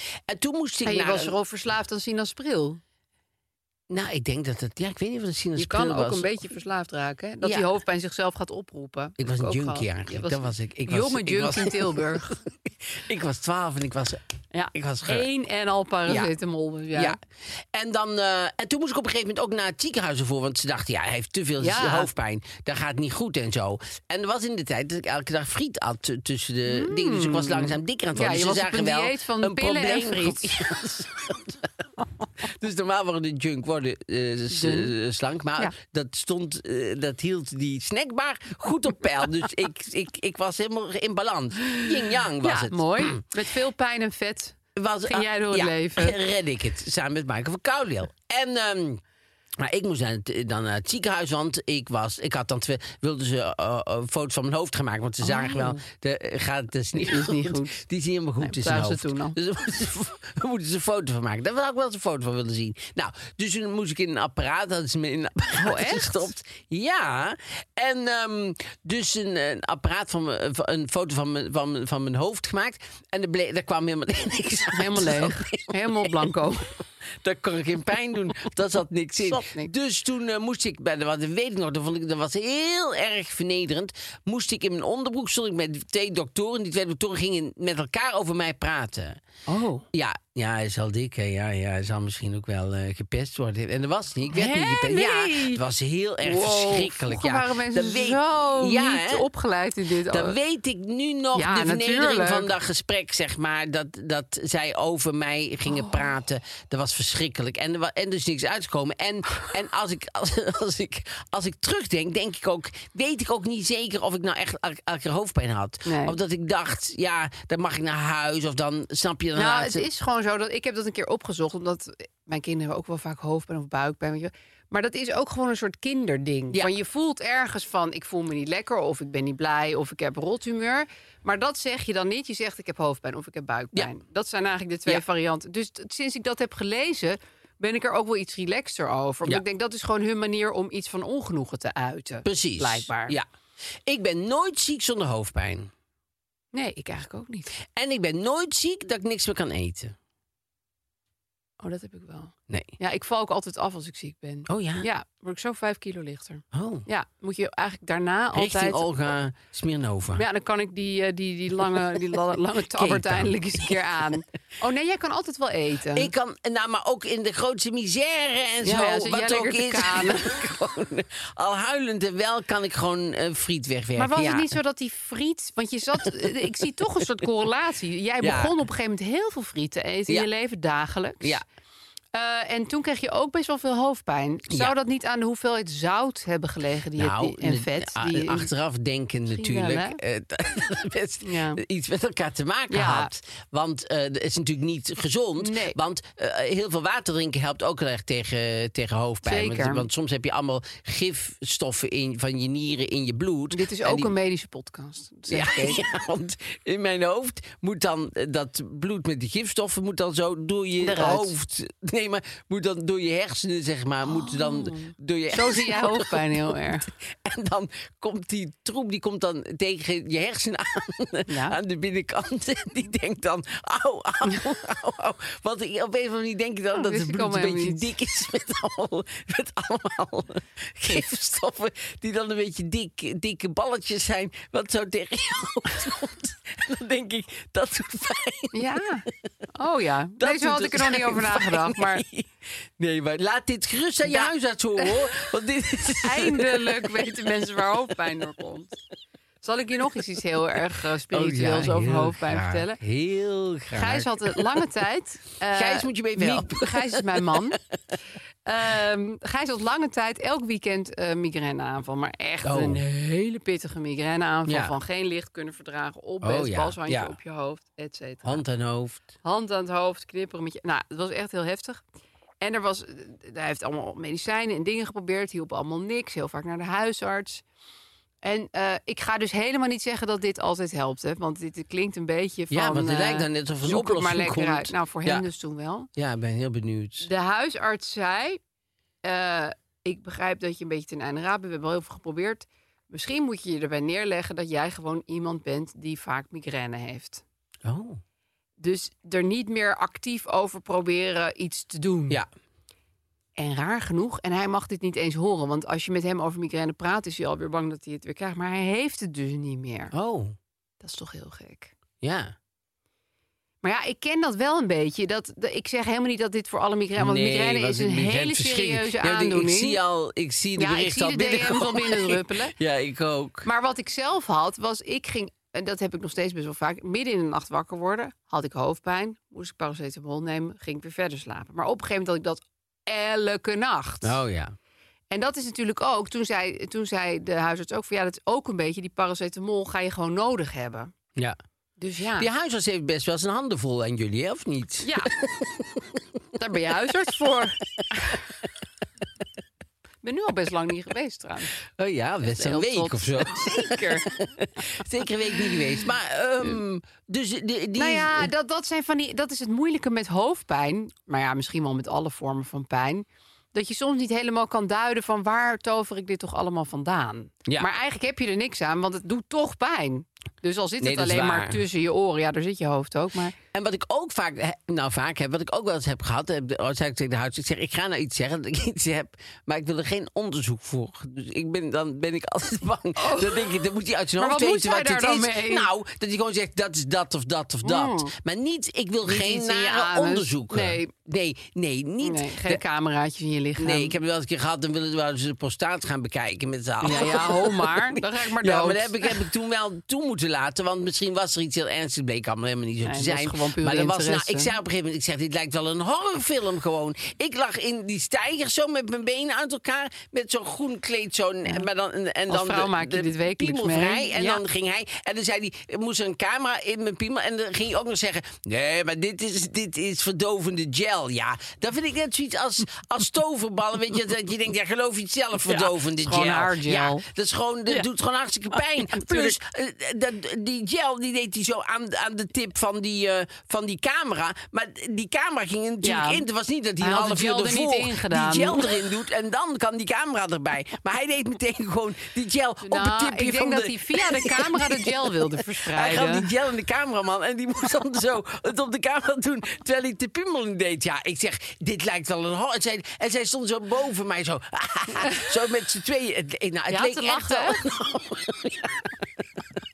En toen moest ik En je naar... was een- erover verslaafd aan sinaasapril. Nou, ik denk dat het... Ja, ik weet niet wat een Je sinaasappel kan was. ook een beetje verslaafd raken. hè? Dat Ja. die hoofdpijn zichzelf gaat oproepen. Ik was Heb een ook junkie gehad. eigenlijk. Je dat was ik. ik was, jonge ik junkie was- in Tilburg. ik was twaalf en ik was... Ja. Ik was ge- Eén en al paracetamol. dus Ja. Ja. En, dan, eh, en toen moest ik op een gegeven moment ook naar het ziekenhuis ervoor. Want ze dachten, ja, hij heeft te veel Ja. hoofdpijn. Dat gaat niet goed en zo. En er was in de tijd dat ik elke dag friet at t- tussen de dingen. Dus ik was langzaam dikker aan het Mm. Ja, worden. Dus ze je was op zagen een wel dieet van een pillen en probleem. friet. Ja. dus normaal worden de junk worden eh, s- Dun. eh, slank. Maar Ja. dat, stond, eh, dat hield die snackbar goed op peil. dus ik, ik, ik was helemaal in balans. Yin-yang was Ja, het mooi. Met veel pijn en vet. was, Ging jij door het ja, leven? red ik het. Samen met Michael van Kouwdeel. En... ehm, maar ik moest naar het, eh, dan naar het ziekenhuis, want ik, was, ik had dan twee, wilden ze eh, eh, foto's van mijn hoofd gaan maken. Want ze zagen wel, de, eh, gaat, dat is niet, Oh. is niet goed. goed. Die is niet helemaal goed Nee, in zijn zagen hoofd. ze toen al. Dus daar moeten ze- daar moeten ze een foto van maken. Daar wil ik wel eens een foto van willen zien. Nou, dus toen moest ik in een apparaat, hadden ze me in een apparaat Oh, echt? gestopt. Ja, en ehm, dus een, een apparaat van me- van- een foto van mijn, van, mijn- van mijn hoofd gemaakt. En er, bleek, daar kwam helemaal niks uit. Helemaal leeg. Helemaal blanco. Daar kon ik geen pijn doen. Dat zat niks in. Zat niks. Dus toen eh, moest ik, bij de, want dat weet ik nog, dat, vond ik, dat was heel erg vernederend. Moest ik in mijn onderbroek, stond ik met twee doktoren. Die twee doktoren gingen met elkaar over mij praten. Oh. Ja, ja hij is al dik. hè. Ja, ja, hij zal misschien ook wel eh, gepest worden. En dat was het niet. Ik werd Hè? niet gepest. Ja, Nee. het was heel erg Wow, verschrikkelijk. vroeger Ja, waren mensen Dat weet- zo ja, niet hè. opgeleid in dit. Dan weet ik nu nog Ja, de vernedering natuurlijk. van dat gesprek, zeg maar. Dat, dat zij over mij gingen Oh. praten. Dat was verschrikkelijk. En er, wa- en dus niks uitkomen. En, en als, ik, als, als ik, als ik terugdenk, denk ik ook, weet ik ook niet zeker of ik nou echt elke, elke keer hoofdpijn had. Nee. Of dat ik dacht, ja, dan mag ik naar huis. Of dan, snap je, dan Nou, laat het ze- is gewoon zo dat ik heb dat een keer opgezocht, omdat mijn kinderen hebben ook wel vaak hoofdpijn of buikpijn. weet je wel. Maar dat is ook gewoon een soort kinderding. Ja. Van je voelt ergens van, ik voel me niet lekker, of ik ben niet blij, of ik heb rothumeur. Maar dat zeg je dan niet. Je zegt, ik heb hoofdpijn of ik heb buikpijn. Dat zijn eigenlijk de twee Ja. varianten. Dus t- sinds ik dat heb gelezen, ben ik er ook wel iets relaxter over. Want Ja. ik denk, dat is gewoon hun manier om iets van ongenoegen te uiten. Precies. Blijkbaar. Ja. Ik ben nooit ziek zonder hoofdpijn. Nee, ik eigenlijk ook niet. En ik ben nooit ziek dat ik niks meer kan eten. Oh, dat heb ik wel. Nee. Ja, ik val ook altijd af als ik ziek ben. Oh ja? Ja, word ik zo vijf kilo lichter. Oh. Ja, moet je eigenlijk daarna Richting altijd... Olga Smirnova. Maar Ja, dan kan ik die, eh, die, die lange, die la- lange tabbert dan. eindelijk eens een keer aan. Oh nee, jij kan altijd wel eten. Ik kan, nou, maar ook in de grootste misère en Ja, zo. ja, zit jij wat ook lekker te is. kanen. gewoon, al huilend en wel kan ik gewoon eh, friet wegwerken. maar was ja. het niet zo dat die friet... Want je zat... eh, ik zie toch een soort correlatie. Jij Ja. begon op een gegeven moment heel veel friet te eten Ja. in je leven, dagelijks. Ja. Eh, en toen kreeg je ook best wel veel hoofdpijn. Zou Ja. dat niet aan de hoeveelheid zout hebben gelegen die je- Nou, die- en de- vet? a- die, achteraf denken Misschien wel, natuurlijk. eh, dat het best Ja. iets met elkaar te maken Ja. had. Want eh, dat is natuurlijk niet gezond. Nee. Want eh, heel veel water drinken helpt ook heel erg tegen, tegen hoofdpijn. Want- Zeker. Want, soms heb je allemaal gifstoffen in, van je nieren in je bloed. dit is En ook die- een medische podcast. zeg Ja, ik even. ja, want in mijn hoofd moet dan eh, dat bloed met die gifstoffen moet dan zo door je Eruit. hoofd. Nee, maar moet dan door je hersenen, zeg maar. Moet dan door je Oh. Zo zie jij hersenen- hoofdpijn heel erg. En dan komt die troep, die komt dan tegen je hersenen aan, Ja. aan de binnenkant. En die denkt dan, au, au, au, au. Want ik- op een of andere manier denk ik dan Oh, dat wist het ik bloed een allemaal beetje helemaal dik is met allemaal, met allemaal gifstoffen. Die dan een beetje dik, dikke balletjes zijn, wat zo tegen je hoofd komt. En dan denk ik, dat doet pijn. Ja. Oh ja. Dat Deze had doet ik er nog niet over waarschijnlijk nagedacht. Maar pijn. Nee, maar laat dit gerust aan je Ja. huisarts horen, hoor. Want dit is... eindelijk weten mensen waar hoofdpijn door komt. Zal ik je nog eens iets heel erg eh, spiritueels Oh ja, over heel hoofdpijn graag, vertellen? Heel graag. Gijs had een lange tijd. eh, Gijs moet je mee mi- helpen. Gijs is mijn man. Ehm, Gijs had lange tijd elk weekend eh migraineaanval. Maar echt Oh. een hele pittige migraineaanval. Ja. Van geen licht kunnen verdragen. Op Oh best, ja, balshandje ja. op je hoofd, et cetera. hand en hoofd. hand aan het hoofd, knipperen met je. Nou, het was echt heel heftig. En er was, eh, hij heeft allemaal medicijnen en dingen geprobeerd. Hielp allemaal niks. Heel vaak naar de huisarts. En eh, ik ga dus helemaal niet zeggen dat dit altijd helpt. Hè? Want dit klinkt een beetje van... Ja, want het eh, lijkt dan net of er een zoek het maar oplossing lekker komt. uit. Nou, voor Ja. hem dus toen wel. Ja, ik ben heel benieuwd. De huisarts zei: eh, Ik begrijp dat je een beetje ten einde raad bent. We hebben al heel veel geprobeerd. Misschien moet je je erbij neerleggen dat jij gewoon iemand bent die vaak migraine heeft. Oh. Dus er niet meer actief over proberen iets te doen. Ja. En raar genoeg, en hij mag dit niet eens horen, want als je met hem over migraine praat, is hij alweer bang dat hij het weer krijgt. Maar hij heeft het dus niet meer. Oh, Dat is toch heel gek. ja. Maar ja, ik ken dat wel een beetje. Dat, dat- ik zeg helemaal niet dat dit voor alle migraine... Want migraine wat is een migraine hele verschrikkelijk. serieuze Ja, ik- aandoening. Ik zie al, ik zie de Ja, ik berichten zie al de DM's al binnenkomen. binnenruppelen. Ja, ik ook. Maar wat ik zelf had, was ik ging... En dat heb ik nog steeds best wel vaak. Midden in de nacht wakker worden. Had ik hoofdpijn. Moest ik paracetamol nemen. Ging ik weer verder slapen. Maar op een gegeven moment had ik dat elke nacht. oh ja. En dat is natuurlijk ook... Toen zei, toen zei de huisarts ook van... Ja, dat is ook een beetje... Die paracetamol ga je gewoon nodig hebben. ja. Dus ja. Die huisarts heeft best wel zijn handen vol aan jullie, hè, of niet? Ja, daar ben je huisarts voor. Ik ben nu al best lang niet geweest trouwens. Oh ja, best een heel week trots. of zo. Zeker. Zeker een week niet geweest. Maar, ehm, dus die, die Nou is- ja, dat, dat, zijn van die, dat is het moeilijke met hoofdpijn. Maar ja, misschien wel met alle vormen van pijn. Dat je soms niet helemaal kan duiden van waar tover ik dit toch allemaal vandaan. Ja. Maar eigenlijk heb je er niks aan, want het doet toch pijn. Dus al zit Nee, het dat is alleen waar. maar tussen je oren, ja, daar zit je hoofd ook. Maar En wat ik ook vaak, he- nou vaak heb, wat ik ook wel eens heb gehad, heb, de- als zei ik tegen de huisarts, ik zeg, ik ga nou iets zeggen dat ik iets heb, maar ik wil er geen onderzoek voor. Dus ik ben, dan ben ik altijd bang. Dan denk ik, dan moet hij uit zijn Oh. Maar hoofd wat weten moet wat hij dit daar is. dan mee? Mm. Nou, dat hij gewoon zegt, dat is dat of dat of dat. Maar niet, ik wil Niet geen iets in je nare anus. onderzoeken. Nee. nee, nee, niet. nee, geen De- cameraatjes in je lichaam. Nee, ik heb het wel eens een keer gehad. Dan willen we ze de prostaat gaan bekijken met z'n allen. Ja, ja, ho maar. Dan ga ik maar Ja, maar dood. dat heb ik, heb ik toen wel toe moeten laten. Want misschien was er iets heel ernstigs. Bleek allemaal helemaal niet zo Nee, te het was zijn. gewoon pure maar dat was, nou, interesse. ik zei op een gegeven moment, ik zeg, dit lijkt wel een horrorfilm gewoon. Ik lag in die stijger zo met mijn benen uit elkaar. Met zo'n groen kleed. Zo, maar dan, en, en Als dan vrouw de- maak je de dit wekelijks piemel mee. vrij. En Ja. dan ging hij. En dan zei hij, er moest een camera in mijn piemel. En dan ging hij ook nog zeggen, nee, maar dit is, dit is verdovende gel. Ja, dat vind ik net zoiets als, als toverballen. Weet je, dat je denkt, ja, geloof je het zelf, verdovende het is gel. gewoon haargel. Ja, dat is gewoon, dat Ja. Oh, doet gewoon hartstikke pijn. Plus, eh, dat- die gel die deed hij zo aan, aan de tip van die, eh, van die camera. Maar die camera ging er natuurlijk Ja. in. Het was niet dat hij Hij een had half de uur gel er niet ervoor in gedaan. die gel erin doet. En dan kan die camera erbij. Maar hij deed meteen gewoon die gel op het Nou, tipje ik denk van dat de... hij via de camera de gel wilde Hij verspreiden. gaf die gel in de cameraman en die moest dan zo het op de camera doen terwijl hij de piemel in deed. Ja, ik zeg, dit lijkt wel een horror. En zij, en zij stond zo boven mij zo, zo met z'n tweeën. Het, nou, het Ja, leek te echt lachen, wel-